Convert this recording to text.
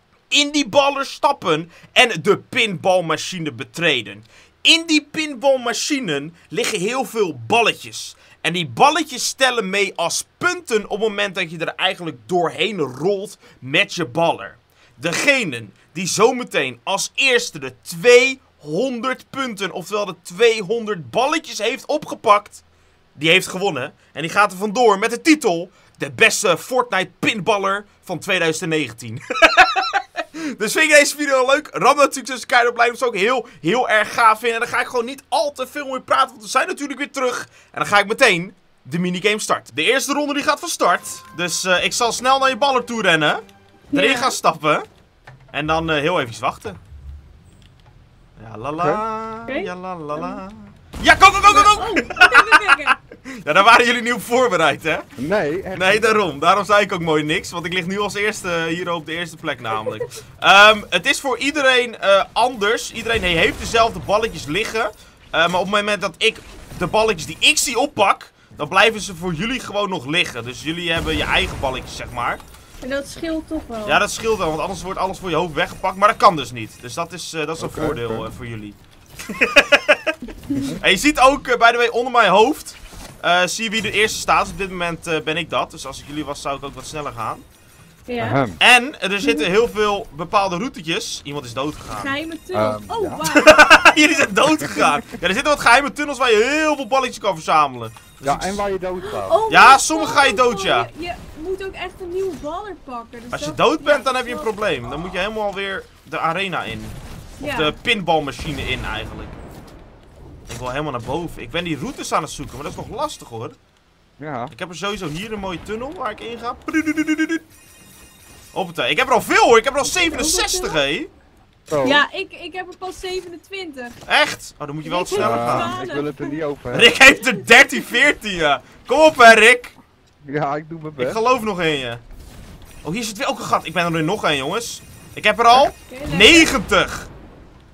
in die baller stappen en de pinballmachine betreden. In die pinballmachinen liggen heel veel balletjes. En die balletjes stellen mee als punten op het moment dat je er eigenlijk doorheen rolt met je baller. Degene die zometeen als eerste de 200 punten, oftewel de 200 balletjes heeft opgepakt, die heeft gewonnen. En die gaat er vandoor met de titel de beste Fortnite pinballer van 2019. Dus vind je deze video leuk? Ram natuurlijk tussen keihard op zou ik heel, heel erg gaaf vinden. En dan ga ik gewoon niet al te veel meer praten. Want we zijn natuurlijk weer terug. En dan ga ik meteen de minigame starten. De eerste ronde die gaat van start. Dus uh, ik zal snel naar je baller toe rennen. Erin gaan stappen. En dan uh, heel even wachten. Ja, la la. Okay. Ja, la la la. Ja, go, go, go, go, go! Ja, daar waren jullie niet op voorbereid, hè? Nee, echt Nee, daarom. Daarom zei ik ook mooi niks. Want ik lig nu als eerste hier op de eerste plek namelijk. Ehm, het is voor iedereen eh, anders. Iedereen heeft dezelfde balletjes liggen. Eh, maar op het moment dat ik de balletjes die ik zie oppak... Dan blijven ze voor jullie gewoon nog liggen. Dus jullie hebben je eigen balletjes, zeg maar. En dat scheelt toch wel. Ja, dat scheelt wel. Want anders wordt alles voor je hoofd weggepakt. Maar dat kan dus niet. Dus dat is, eh, dat is een voordeel eh, voor jullie. en je ziet ook, by the way, onder mijn hoofd... eh, zie je wie de eerste staat. Op dit moment eh, ben ik dat. Dus als ik jullie was, zou ik ook wat sneller gaan. Ja. Ahem. En er zitten heel veel bepaalde routetjes. Iemand is dood gegaan. Geheime tunnel. Ehm, oh, ja. wauw. Jullie zijn dood gegaan. Ja, er zitten wat geheime tunnels waar je heel veel balletjes kan verzamelen. Dus Ja, ik- en waar je dood gaat. Oh, Ja, sommige ga je dood, ja. Je, je moet ook echt een nieuwe baller pakken. Dus Als je dood bent, dan heb je een probleem. Dan moet je helemaal weer de arena in. Of Ja. de pinballmachine in eigenlijk. Ik wil helemaal naar boven. Ik ben die routes aan het zoeken, maar dat is nog lastig hoor. Ja. Ik heb er sowieso hier een mooie tunnel waar ik in ga. Hoppatee. Ik heb er al veel hoor. Ik heb er al 67 hé. Zo. Ja, ik, ik heb er pas 27. Echt? Oh, dan moet je wel Ik sneller er gaan. Ja, ik wil het er niet over hebben. Rick heeft er 13, 14 ja. Kom op hè Rick. Ja, ik doe mijn Ik best. geloof nog in je. Oh, hier zit weer ook een gat. Ik ben er nu nog een, jongens. Ik heb er al Oké, lekker. 90.